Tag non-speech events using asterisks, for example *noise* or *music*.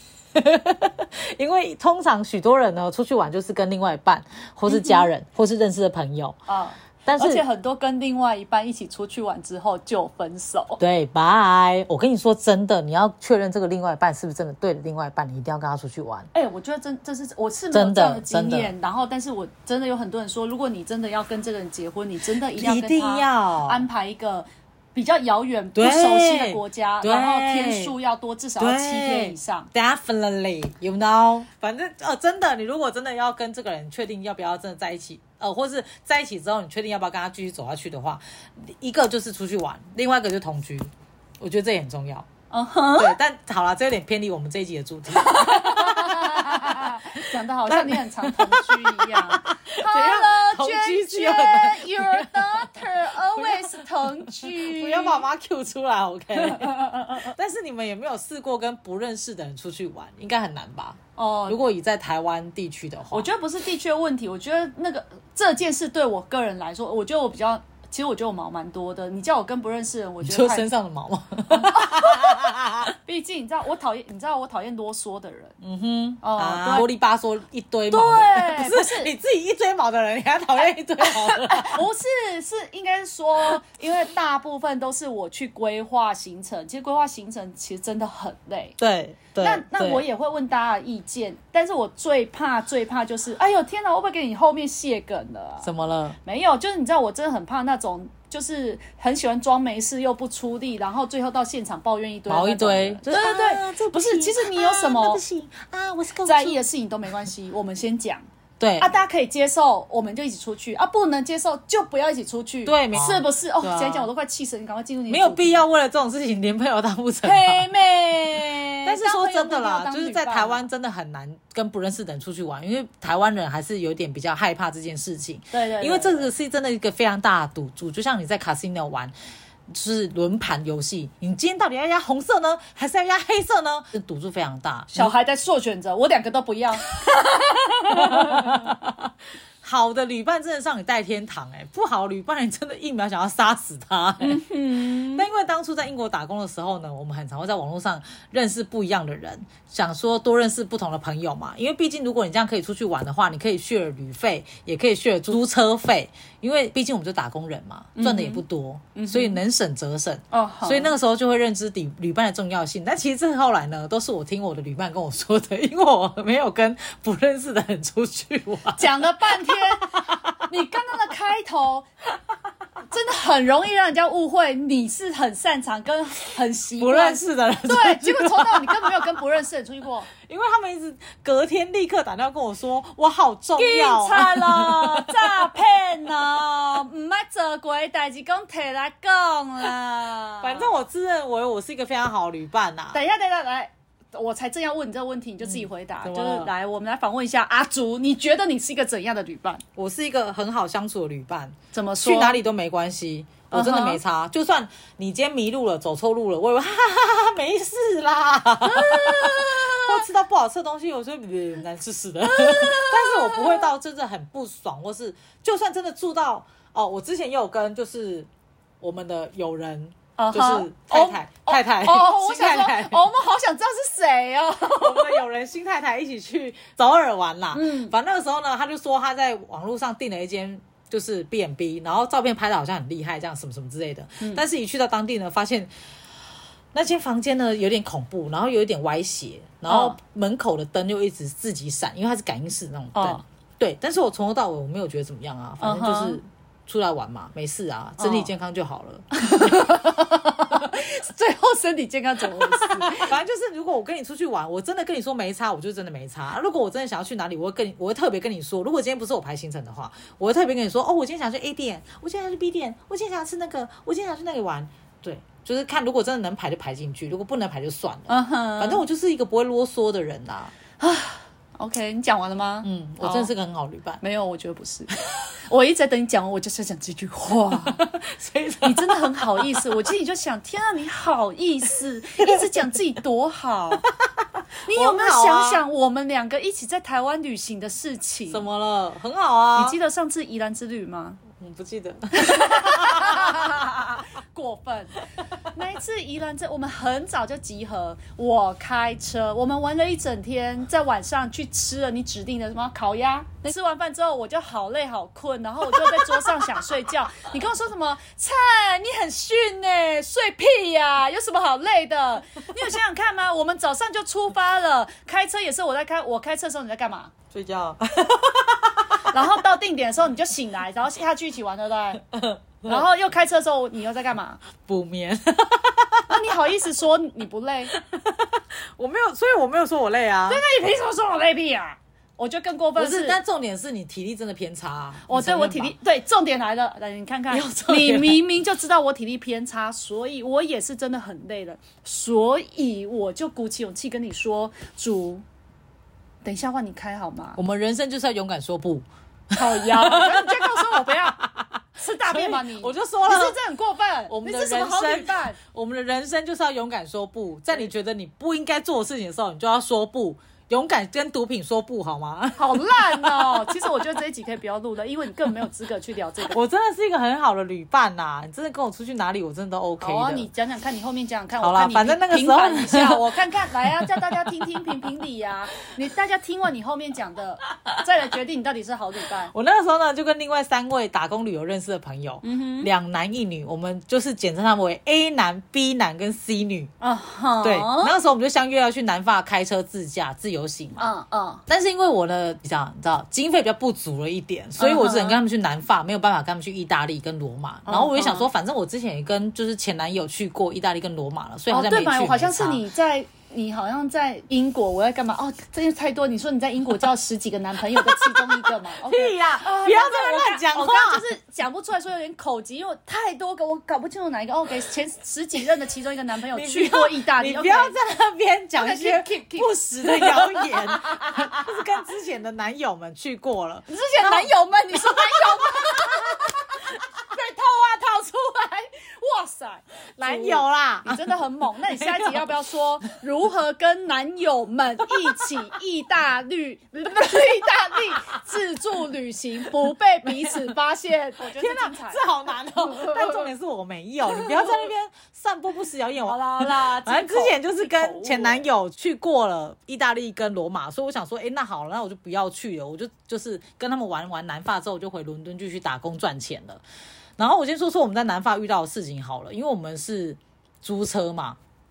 因为通常许多人呢出去玩就是跟另外一半，或是家人，或是认识的朋友，啊、但是而且很多跟另外一半一起出去玩之后就分手。对，拜！我跟你说真的，你要确认这个另外一半是不是真的对的另外一半，你一定要跟他出去玩。哎、我觉得真这是我是没有真的这样的经真验，然后但是我真的有很多人说，如果你真的要跟这个人结婚，你真的一定要一跟定他要安排一个比较遥远、不对熟悉的国家，对然后天数要多，至少要七天 *laughs* 以上。 ，definitely，you know。反正呃，真的，你如果真的要跟这个人确定要不要真的在一起，呃，或是在一起之后你确定要不要跟他继续走下去的话，一个就是出去玩，另外一个就同居，我觉得这也很重要。嗯哼，对，但好了，这有点偏离我们这一集的主题。讲的好像你很常同居 *laughs* 一样。同 Hello，居娟是有很娟，Your daughter always 同 *laughs* 居。不要把妈 Q 出来，OK？但是你们也没有试过跟不认识的人出去玩，应该很难吧？哦如。果以在台湾地区的话，我觉得不是地区的问题，我觉得那个这件事对我个人来说，我觉得我比较，其实我觉得我毛蛮多的。你叫我跟不认识的人，我你觉说得太身上的毛吗？毕竟你知道我讨厌，你知道我讨厌啰嗦的人。嗯哼，哦啊， *laughs* 对啰里吧嗦一堆毛的，对不不是是你自己一堆毛的人，你还讨厌一堆毛的 *laughs* 人不是，是应该是说，因为大部分都是我去规划行程，其实规划行程其实真的很累。对对那那对我也会问大家的意见，但是我最怕最怕就是，哎呦天哪，会不会给你后面卸梗了、啊？怎么了？没有，就是你知道，我真的很怕那种，就是很喜欢装没事又不出力，然后最后到现场抱怨一堆毛一堆啊那种人对对对，不是，其实你有什么行啊，我是公在意的事情都没关系，我们先讲。对啊，大家可以接受，我们就一起出去啊；不能接受就不要一起出去。对没是不是？哦，对啊讲一讲我都快气死，你赶快进入你的没有主题必。要为了这种事情连朋友当不成吧。嘿 *laughs* 妹，但是说真的啦，当就朋是友不一定要在当台旅伴啊，湾真的很难跟不认识的人出去玩，因为台湾人还是有点比较害怕这件事情。对对对因为这个是真的一个非常大的赌注，就像你在 casino 玩。就是轮盘游戏，你今天到底要压红色呢，还是要压黑色呢？这赌注非常大。小孩在做选择，我两个都不要。好的旅伴真的让你带天堂、哎，不好的旅伴你真的一秒想要杀死他、哎那因为当初在英国打工的时候呢，我们很常会在网络上认识不一样的人，想说多认识不同的朋友嘛。因为毕竟如果你这样可以出去玩的话，你可以 share 旅费，也可以 share 租车费，因为毕竟我们就打工人嘛，赚的也不多，所以能省则省。哦，好所以那个时候就会认知旅旅伴的重要性，但其实这后来呢，都是我听我的旅伴跟我说的，因为我没有跟不认识的人出去玩。讲了半天，你刚刚的开头真的很容易让人家误会你是很擅长跟很习不惯认。识的人，对，结果从头你根本没有跟不认识的人出去过，因为他们一直隔天立刻打电话跟我说，我好重要、 *laughs* 警啊。察咯，诈骗咯，唔捌做过的代志，讲摕来讲啦。反正我自认为我是一个非常好的旅伴啊呐、等一下，等一下，来，我才正要问你这个问题，你就自己回答。嗯怎就么了是来，我们来访问一下阿竹，你觉得你是一个怎样的旅伴？我是一个很好相处的旅伴，怎么说？去哪里都没关系，我真的嗯哼没差。就算你今天迷路了，走错路了，我以 *laughs* 为哈哈哈哈没事啦，嗯 *laughs* 或吃到不好吃的东西，我说嗯难吃死的。 *laughs* 但是我不会到真的很不爽，或是就算真的住到哦，我之前也有跟就是我们的友人。嗯就是哼太太、哦太太、哦，我新太想说，太哦，我们好想知道是谁哦。 *laughs* 我们的友人新太太一起去首尔玩啦。嗯，反正那个时候呢，他就说他在网络上订了一间。就是 B n 嗯 B，然后照片拍的好像很厉害，这样什么什么之类的。但是一去到当地呢，发现那间房间呢有点恐怖，然后有一点歪斜，然后哦门口的灯又一直自己闪，因为它是感应式的那种灯。哦对，但是我从头到尾我没有觉得怎么样啊，反正就嗯是哼哦出来玩嘛，没事啊，身体健康就好了。最后身体健康怎么回事？ *laughs* 反正就是，如果我跟你出去玩，我真的跟你说没差，我就真的没差。如果我真的想要去哪里，我会跟你，我会特别跟你说。如果今天不是我排行程的话，我会特别跟你说，哦，我今天想去 A 店，我今天想去 B 店，我今天想要吃那个，我今天想去那里玩。对，就是看如果真的能排就排进去，如果不能排就算了。嗯哼，反正我就是一个不会啰嗦的人啦、 OK，你讲完了吗？嗯，哦我真的好是个很好的旅伴，没有，我觉得不是。 *laughs* 我一直在等你讲完，我就是要讲这句话。所 *laughs* 以你真的很好意思，我心里就想，天啊，你好意思，一直讲自己多好。你有没有我很好啊想想我们两个一起在台湾旅行的事情？怎么了？很好啊。你记得上次宜兰之旅吗？我不记得？过分！ *laughs* 那一次宜兰这，我们很早就集合，我开车，我们玩了一整天，在晚上去吃了你指定的什么烤鸭。吃完饭之后，我就好累好困，然后我就在桌上想睡觉。你跟我说什么？菜，你很逊呢、睡屁呀、有什么好累的？你有想想看吗？我们早上就出发了，开车也是我在开，我开车的时候你在干嘛？睡觉。然后到定点的时候你就醒来，然后下去一起玩，对不对？然后又开车的时候你又在干嘛？ *laughs* 补眠，那你好意思说你不累？ *laughs* 我没有，所以我没有说我累啊。那你凭什么说我累屁啊？我就更过分不是，但重点是你体力真的偏差、啊。我你对承我认体吧力对重点来了，来你看看有重，点你来明明就知道我体力偏差，所以我也是真的很累了，所以我就鼓起勇气跟你说，主，等一下换你开好吗我？们人生就是要勇敢说不。好呀，你就跟我说我不要吃大便吧你，我就说你是不了是，真的很过分，我们的你是什么人好女生伴？，我们的人生就是要勇敢说不。在你觉得你不应该做的事情的时候，你就要说不，勇敢跟毒品说不，好吗？ *laughs* 好烂哦！其实我觉得这一集可以不要录了，因为你根本没有资格去聊这个。我真的是一个很好的旅伴呐、你真的跟我出去哪里，我真的都 OK 的。好啊，你讲讲看，你后面讲讲看，好我啦看你反正那个平时候反一下，我 *laughs* 看看，来啊，叫大家听听评评理呀、你大家听完你后面讲的，再来决定你到底是好旅伴。我那个时候呢，就跟另外三位打工旅游认识的朋友，两、男一女，我们就是简称他们为 A 男、B 男跟 C 女。啊哈，对，那个时候我们就相约要去南法开车自驾自由行嘛。嗯嗯，但是因为我的比较你知道经费比较不足了一点，所以我只能跟他们去南嗯法，没有办法跟他们去意大利跟罗马。然后我就想说，反正我之前也跟就是前男友去过意大利跟罗马了，所以好哦像没对去。嘛，我好像没是差 *laughs* 你在。你好像在英国，我在干嘛？哦，这些太多。你说你在英国交十几个男朋友的其中一 *laughs* 个嘛？OK，屁啦啊不要难怪这么乱讲话我刚我刚刚就是讲不出来，说有点口急，因为我太多个，我搞不清楚哪一个。OK，前十几任的其中一个男朋友 *laughs* 你不去要过意大利，你不 OK 要在那边讲一些 keep- keep- keep 不实的谣言，就是跟之前的男友们去过 *laughs* 了。你之前男友们，你说男友们， *laughs* 被偷啊逃出来，哇塞，男友啦你，真的很猛。那你下一集要不要说如何跟男友们一起意大利 *laughs* 意大利自助旅行，不被彼此发 *laughs* 现？我觉得天哪，彩这好难哦！但重点是我没有，你不要在那边散播不实谣言。我好啦好啦，反正啊这口之前就是这口啊跟误前男友去过了意大利跟罗马，所以我想说，哎、那好了，那我就不要去了，我就就是跟他们玩完南法之后，我就回伦敦继续打工赚钱了。然后我先说说我们在南法遇到的事情好了，因为我们是租车嘛。